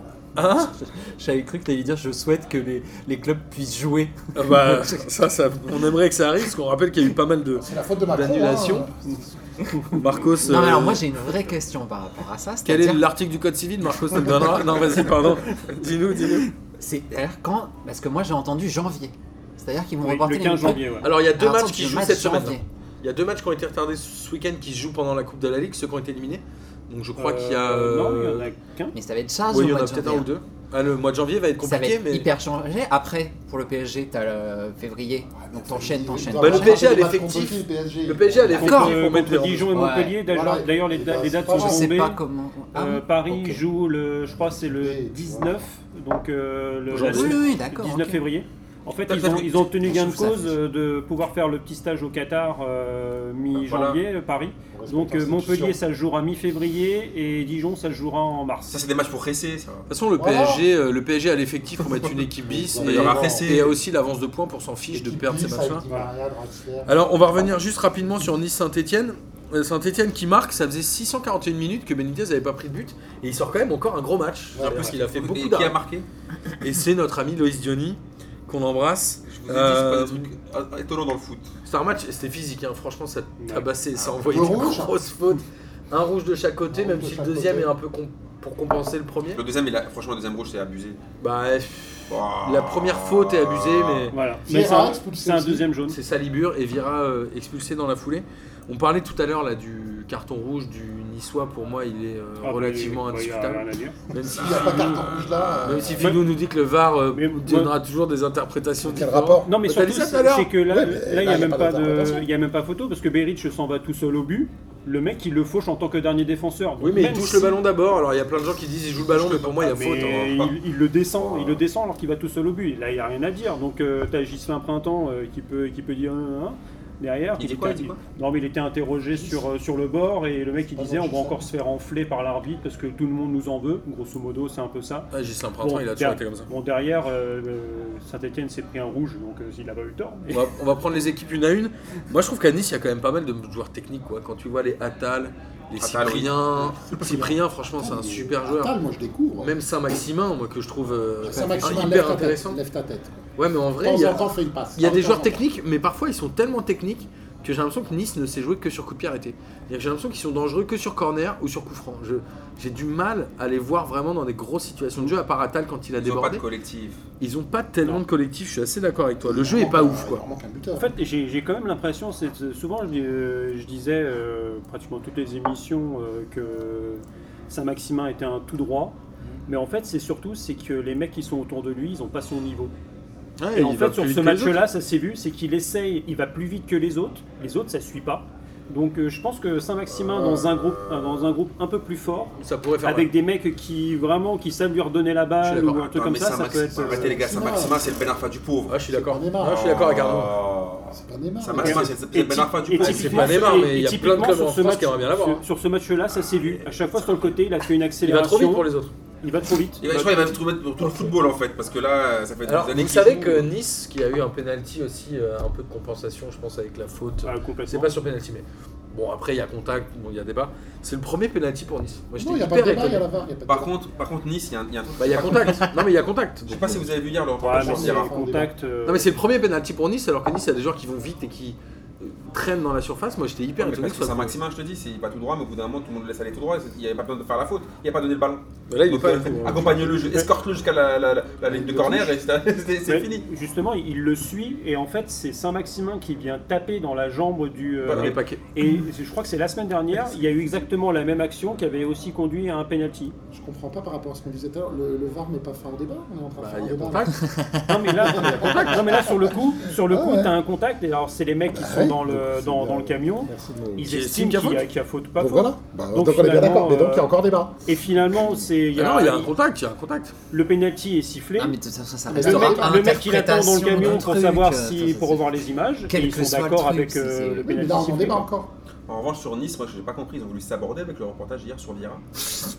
1. Hein J'avais cru que t'allais dire je souhaite que les, les clubs puissent jouer. Ah bah, ça, ça, on aimerait que ça arrive, parce qu'on rappelle qu'il y a eu pas mal de C'est la faute de Macron. d'annulations. hein. Marcos, Non, mais alors euh, moi j'ai une vraie question par rapport à ça. quel est c'est-à-dire- l'article du Code civil Marcos te le donnera Non, vas-y, pardon. Dis-nous, dis-nous. C'est alors, quand Parce que moi j'ai entendu janvier. C'est-à-dire qu'ils vont Oui, reporter le 15 les janvier, ouais. Alors, il y a deux Alors, matchs c'est qui le jouent match cette semaine. janvier. Il y a deux matchs qui ont été retardés ce week-end qui se jouent pendant la Coupe de la Ligue, ceux qui ont été éliminés. Donc, je crois Euh, qu'il y a. Non, il y en euh, a qu'un. Mais ça va être chargé oui, il au y en mois a de peut-être un janvier. ou deux. Ah, le mois de janvier va être Ça va compliqué, être mais. hyper changé. Après, pour le PSG, t'as le février. Donc t'enchaînes, t'enchaînes. Bah, le Ils doivent PSG a rattraper le match l'effectif. contre qui, PSG Le PSG a l'effectif D'accord. pour Contre, monter contre en Dijon et Ouais. Montpellier, d'ailleurs- Voilà. d'ailleurs les, da- les bah, dates sont Je Je sais tombées. pas comment. Ah, Euh, Paris ok. joue le, je crois que c'est le Et 19, donc euh, le, la- Aujourd'hui. Oui, oui, le d'accord. 19 ok. février. En fait, Parce ils ont, que- ils ont obtenu gain de trouve ça cause euh, de pouvoir faire le petit stage au Qatar euh, mi-janvier, euh, Paris. Donc euh, Montpellier, ça se jouera mi-février et Dijon, ça se jouera en mars. Ça, c'est des matchs pour presser, ça. toute façon, le Voilà. PSG, euh, le PSG a l'effectif pour mettre une équipe bis Ouais, et, alors après, et a aussi l'avance de points pour s'en fiche de perdre ces matchs-là. matchs Alors, on va revenir juste rapidement sur Nice-Saint-Etienne. Saint-Etienne qui marque, ça faisait 641 minutes que Benitez n'avait pas pris de but et il sort quand même encore un gros match. Ouais, en plus, ouais. il a fait beaucoup Et qui a d'arrêts. marqué Et c'est notre ami Loïs Diony qu'on embrasse. Je vous ai Euh, dit, c'est pas des trucs étonnants dans le foot. C'était un match, c'était physique, hein. franchement, ça tabassait, ça envoyait Deux des rouges. grosses fautes. Un rouge de chaque côté, Ah, Un même rouge de si le chaque deuxième côté. est un peu com- pour compenser le premier. Le deuxième, il a- franchement, le deuxième rouge, c'est abusé. Bah, la première faute est abusée, mais Voilà. Vieira Mais c'est un- expulsé c'est un aussi. deuxième jaune. c'est Salibur et Vira euh, expulsé dans la foulée. On parlait tout à l'heure là du carton rouge du Niçois, pour moi il est euh, Ah, relativement bah, il y a rien indiscutable. à dire. Même si, Il n'y a pas carton rouge là. même si Philou nous dit que le VAR euh, Mais- donnera toujours des interprétations Quel différentes. rapport Non mais Bah, surtout, t'as dit ça tout à l'heure. c'est que là, Ouais, mais là, il n'y là, a même pas de, d'interprétation. il y a même pas photo parce que Beric s'en va tout seul au but. Le mec, il le fauche en tant que dernier défenseur. Donc, Oui, mais il même touche si- Ah, le ballon d'abord. Alors il y a plein de gens qui disent il joue le ballon, mais pour moi il y a mais faute. hein. Ah. il, il le descend, il le descend alors qu'il va tout seul au but. Là, il n'y a rien à dire. Donc, euh, t'as Gislain Printemps euh, qui peut, qui peut dire un, un, un, derrière. Il qui dit quoi, il dit Non, mais il était interrogé sur, euh, sur le bord et le mec il Pas disait on va Gislain. encore se faire enfler par l'arbitre parce que tout le monde nous en veut. Grosso modo, c'est un peu ça. Ah, Gislain Printemps, il a toujours der- été comme ça. bon, derrière, Saint-Etienne s'est pris un rouge, donc euh, il a pas eu tort. On va, on va prendre les équipes une à une. Moi, je trouve qu'à Nice, il y a quand même pas mal de joueurs techniques. Quoi. Quand tu vois les Atal, les Attal, oui. Cyprien. Cyprien, franchement, c'est un super joueur. Ah, moi je découvre. Même Saint-Maximin, moi, que je trouve euh, Saint-Maximin, lève hyper ta tête, intéressant. Lève ta tête. Ouais, mais en De vrai, il y temps en a, temps, fais une passe. il y a De des temps en joueurs temps. techniques, mais parfois, ils sont tellement techniques que j'ai l'impression que Nice ne sait jouer que sur coup de pied arrêté. C'est-à-dire que J'ai l'impression qu'ils sont dangereux que sur corner ou sur coup franc. Je- J'ai du mal à les voir vraiment dans des grosses situations de jeu, à part Atal quand il a Ils ont pas de débordé. collectif. Ils ont pas tellement de collectif, je suis assez d'accord avec toi. Le Il jeu est manque pas un- ouf, quoi. Il leur manque un buteur. En fait, j'ai j'ai quand même l'impression, c'est souvent je, dis- euh, je disais euh, pratiquement toutes les émissions euh, que Saint-Maximin était un tout droit. Mhm. Mais en fait, c'est surtout c'est que les mecs qui sont autour de lui, ils n'ont pas son niveau. Ouais, Et, il en va fait, plus sur vite ce que les autres. match-là, ça s'est vu, c'est qu'il essaye, il va plus vite que les autres. Les autres, ça suit pas. Donc, euh, je pense que Saint-Maximin dans un groupe, euh, dans un groupe un peu plus fort, Ça pourrait faire avec des mecs qui vraiment qui savent lui redonner la Je balle suis ou d'accord. un truc Non, comme mais ça, ça peut Saint-Maximin- être. euh, Arrêtez les gars, Saint-Maximin, c'est le Ben Arfa du pauvre. Ah, je suis d'accord. C'est pas Neymar. Ah, je suis d'accord avec Euh, Arnaud. Oh. C'est pas Ah, Neymar. bah, Saint-Maximin, c'est c'est le Ben Arfa du Et pauvre. c'est typiquement, pas Neymar, et- mais et il y a typiquement, plein de clubs sur en ce France match- qui aimeraient bien l'avoir, hein. Ah, Sur, sur ce match-là, ça s'est vu. À chaque fois sur le côté, il a fait une Il va trop accélération. vite pour les autres. Il va trop vite. Il va- Je crois qu'il va tout mettre pour tout le football en fait, parce que là, ça fait des Alors, années vous qu'il savez joue. que Nice, qui a eu un penalty aussi, euh, un peu de compensation, je pense, avec la faute. Ah, C'est complètement. pas sur penalty, mais bon, après, il y a contact, bon, il y a débat. C'est le premier penalty pour Nice. Moi, j'étais Non, il n'y a hyper pas de débat, il étonné. y a la VAR. il y a pas de Par débat. contre, par contre, Nice, il y a un- il y a un truc. Bah, il y a contact. non, mais il y a contact. Je sais pas si vous avez vu hier le Ouais, reportage mais sur c'est Sierra. un contact. euh, Non, mais c'est le premier penalty pour Nice, alors que Nice, il y a des joueurs qui vont vite et qui euh, traînent dans la surface. Moi, j'étais Non, hyper mais étonné parce que ce que soit. Saint-Maximin, je te dis, c'est pas tout droit, mais au bout d'un moment, tout le monde le laisse aller tout droit. et c'est- Il n'y avait pas besoin de faire la faute. Il n'y a pas donné le ballon. Bah, Là, il est Donc, pas. euh, Accompagne-le, je- escorte-le jusqu'à la, la- la- la ligne de corner et c'est c'est- c'est mais fini. Justement, il le suit et en fait, c'est Saint-Maximin qui vient taper dans la jambe du. euh, Voilà, les paquets. Et je crois que c'est la semaine dernière, il y a eu exactement la même action qui avait aussi conduit à un penalty. Je comprends pas par rapport à ce qu'on disait tout à l'heure. Le, le VAR n'est pas fin au débat. On est en train Bah, de faire il un y a débat. contact. Non mais là, non, mais là, sur le coup, sur le Ah coup, ouais. Ah, t'as un contact. Et alors c'est les mecs qui sont ouais. dans le C'est dans, de- dans le camion. Merci de me- Ils Qui estiment estiment qu'il y a qu'il y a, faute. qu'il y a faute ou pas Donc faute. voilà. Bah, Donc Donc, on est bien finalement, d'accord, mais donc il y a euh, encore débat. Et finalement, c'est il y Ah a- non, il y a un contact, il y a un contact. le penalty est sifflé. Ah, mais de toute façon, ça Le reste le mec, à le mec, il attend dans le l'interprétation camion d'un pour truc, savoir euh, si ça, ça, pour ça. revoir les images. Quel et que ils soit sont le d'accord truc, avec si euh, c'est- le Oui, mais penalty. là, on en sifflé. débat encore. En revanche, sur Nice, moi, j'ai pas compris. Ils ont voulu s'aborder avec le reportage hier sur Vira.